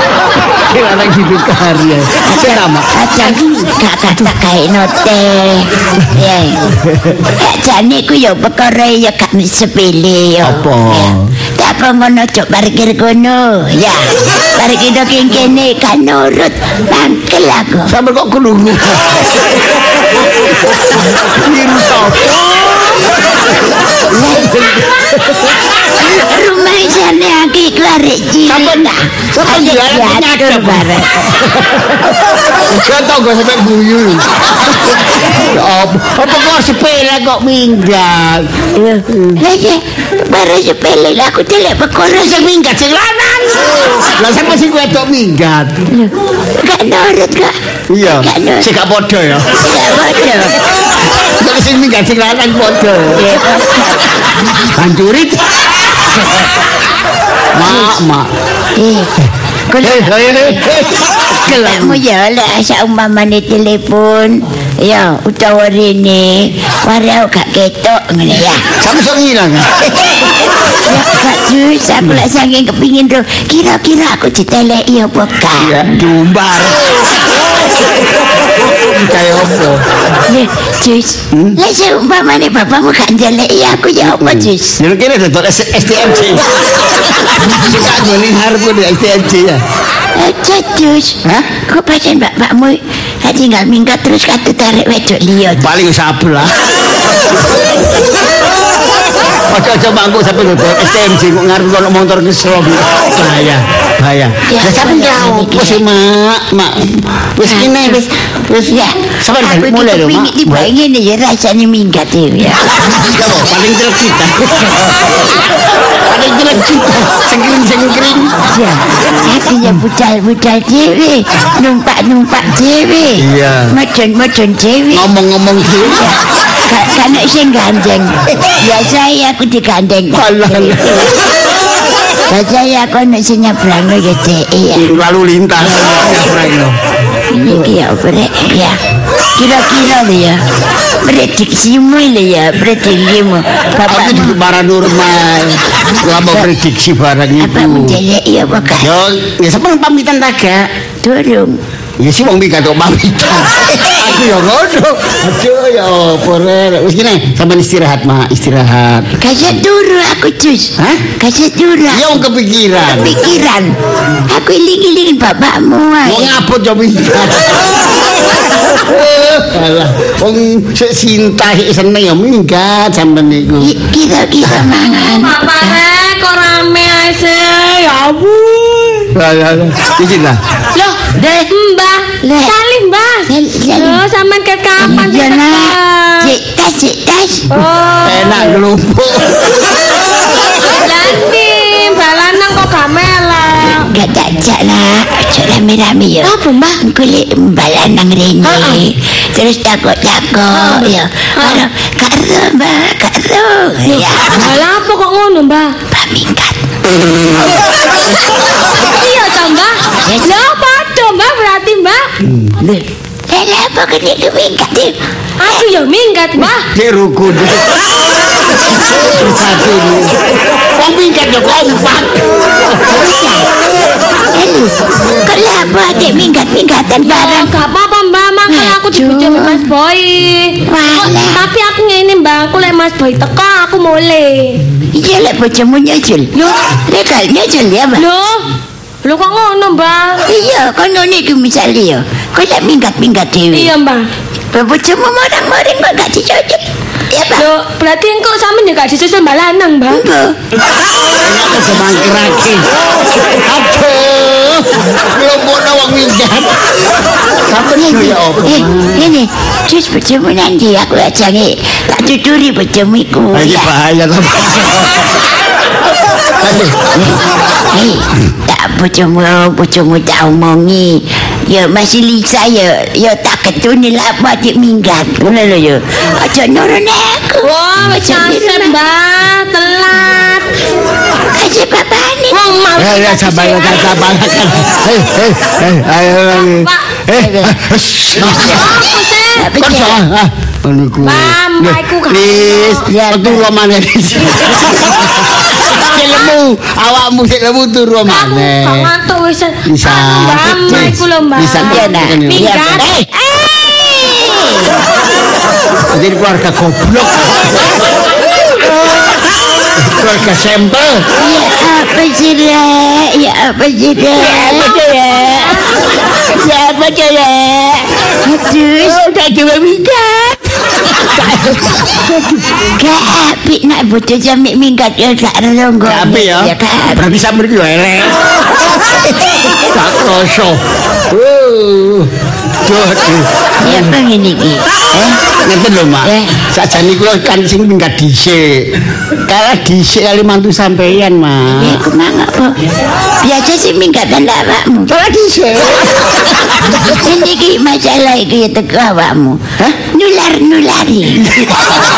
Kira lagi di kari. ya. Saya lama. Aja gak kata kae note. Ya. Jane ku yo perkara yo gak sepele yo. Apa? Ya. Tak apa ngono cok parkir kono. Ya. Parkir do king kene kan nurut bangkel aku. Sampai kok kelungu. Biru sopo. Rumah jane aku iku arek cilik. Sampun. Sampun jalan diatur penyadap. bareng. Kau tau gue sampai guyu. Ya Apa apa kok sepele kok minggat? Lah ya, baru sepele lah aku telek perkara Sing sing minggat sing lanang. Lah sampe sing wedok minggat. gak nurut gak. Iya. Gak Sing nurut. gak padha ya. Gak bodoh. Tapi sing minggat sing lanang padha. Hancurit. Mak, mak. Eh, Eh, eh, eh, eh. Kamu ya lah asa umpama ni telefon Ya utawa rene Warau gak ketok ngene ya Sampai sok ngilang. Ya gak jus aku Hmm. lah saking kepingin tu Kira-kira aku ditelek ya apa gak Ya, jumbar. Kayak apa? Ya jus Hmm? Lah seumpama ni bapakmu gak njelek ya aku ya apa jus Jadi kira ada tulis STMJ. Suka guling harpu di STMJ ya. Aja Eh, jus Hah? Kok pasien bapakmu Tak tinggal minggat terus kata tarik wedok liya Paling sabu lah. Ojo-ojo mangkuk sampai dodol STMJ kok ngarep ono motor kesrong. Bahaya, bahaya. Ya, Ya sampe ya, nyawu ya. wis mak, mak. Wis kene wis wis Ya, sampe balik aku mulai iki lho mak. kepingin dibayangin ya rasanya minggat ya. Ya, Pak, paling jelek kita. Paling jelek kita. Sengkring-sengkring. lah. Ya, hatinya budal-budal dewe, numpak-numpak dewe. Iya. Medon-medon dewe. Ya. Ngomong-ngomong dhewe. Gak gak nek sing gandeng. Ya saya aku digandeng. Ya saya aku nek sing nyebrang ya dhek ya. lalu lintas Iki ya oprek ya. Kira-kira lho ya. Prediksimu lho ya, prediksimu. aku Bapakmu di paranormal gak mau prediksi barang apa itu menjelek ya apa gak? yo ya sampean pamitan ta gak Durung. ya sih wong pikat kok pamitan aku ya ngono aduh ya apa rek wis gini sampean istirahat mak istirahat Kaset duru aku cus. Hah? Kaset duru. ya wong kepikiran Pikiran. Aku iling-ilingin bapakmu Wong ae. ngapot yo pintar. Alah, wong sik cinta sik seneng ya minggat sampean niku. I- Kira-kira mangan. Papa rek eh, kok rame ae sih? Ya ampun. Alah, alah. Iki lah. Loh, Mbah, Le. Salim, Mbah. Sal- Salim. Loh, sampean ket kapan Iya cerita? Ya nak. Cik tas, cik tas. Oh, Enak kelumpuk. Lani, Mbak Lanang kok gak melek. Gak tak jak lah. Ojo rame-rame ya. Apa, Mbah? Kulit mbala nang Heeh. rene. Terus takut-takut ya. Karo karo mbak, karo. Ya, Lah apa kok ngono, Mbah? mbak minggat. Iya ta, Mbah? Lah padha, Mbah berarti, Mbah. Lha lah, apa kene ku minggat iki? Aku ya minggat, Mbah. Dek rukun. Satu ini. Wong minggat yo kompak. Aduh, Kok lha apa adik minggat-minggatan Ya, barang? gak apa-apa Mbak, makanya aku dibujuk sama Mas Boy. Walah. Kok- tapi aku ngene Mbak, aku lek Mas Boy teko aku mulai. Iya lek bojomu nyusul. Lho, lek gak nyusul ya, Mbak. Loh, lu kok ngono Mbak? Iya, kono niku misale ya. Kok lek minggat-minggat dhewe. Iya Mbak. Bojomu marang-maring kok gak dicocok. Ya, Pak. Loh, berarti engkau sama juga disusul Mbak Lanang Mbak. Lho, Enak kok mangkrake. Aduh. Kelumpuk nang wong minggat. Sampeyan yo ya apa? eh, ini, terus bojomu nanti aku ajange tak tuturi bojomu iku. Ah, Ini ya. bahaya sampean. Hei, Eh, tak bojomu bojomu tak omongi. Ya masih lisa ya ya tak ketuni lah apa dik minggat. Ngono lho ya. Aja nurun eh. aku. Wah, wis nyasar Mbak, telat. Aja babane. Wong mau. Eh, ya sabar ya sabar. Eh, eh, eh, ayo lagi. Pak. Eh, eh, shh. Apa sih? Kon salah. Ah, niku. Pam, Nih, aku gak Nis, turu maneh. Sik lemu, awakmu sik lemu turu Aku gak maneh. ngantuk wis. Iya, Bisa. Anu, Mbak, Mbak iku lho Mbak. Eh. Bisa, Iya, nak. Minggat. Iya, Jadi keluarga goblok. Keluarga sampel. Ya apa sih Rek? Ya apa sih Rek? Ya apa sih Rek? Ya apa sih Rek? Aduh, udah dua minggat. Gak apik nak bodoh jamik minggat ya gak ronggo. Gak apik ya. gak apik. Berarti sampean iki yo elek. Gak kroso. Uh. Duh, duh. Ya apa ngene iki? Eh, ngeten lho, Mak. Eh. Sajane kula kan sing minggat dhisik. Kalah dhisik kali mantu sampeyan, Ya Mak. aku mang apa? Biasa sih minggatan lah awakmu. Kalah dhisik. Ini ki masalah iki ya teko awakmu. Hah? Nular-nulari.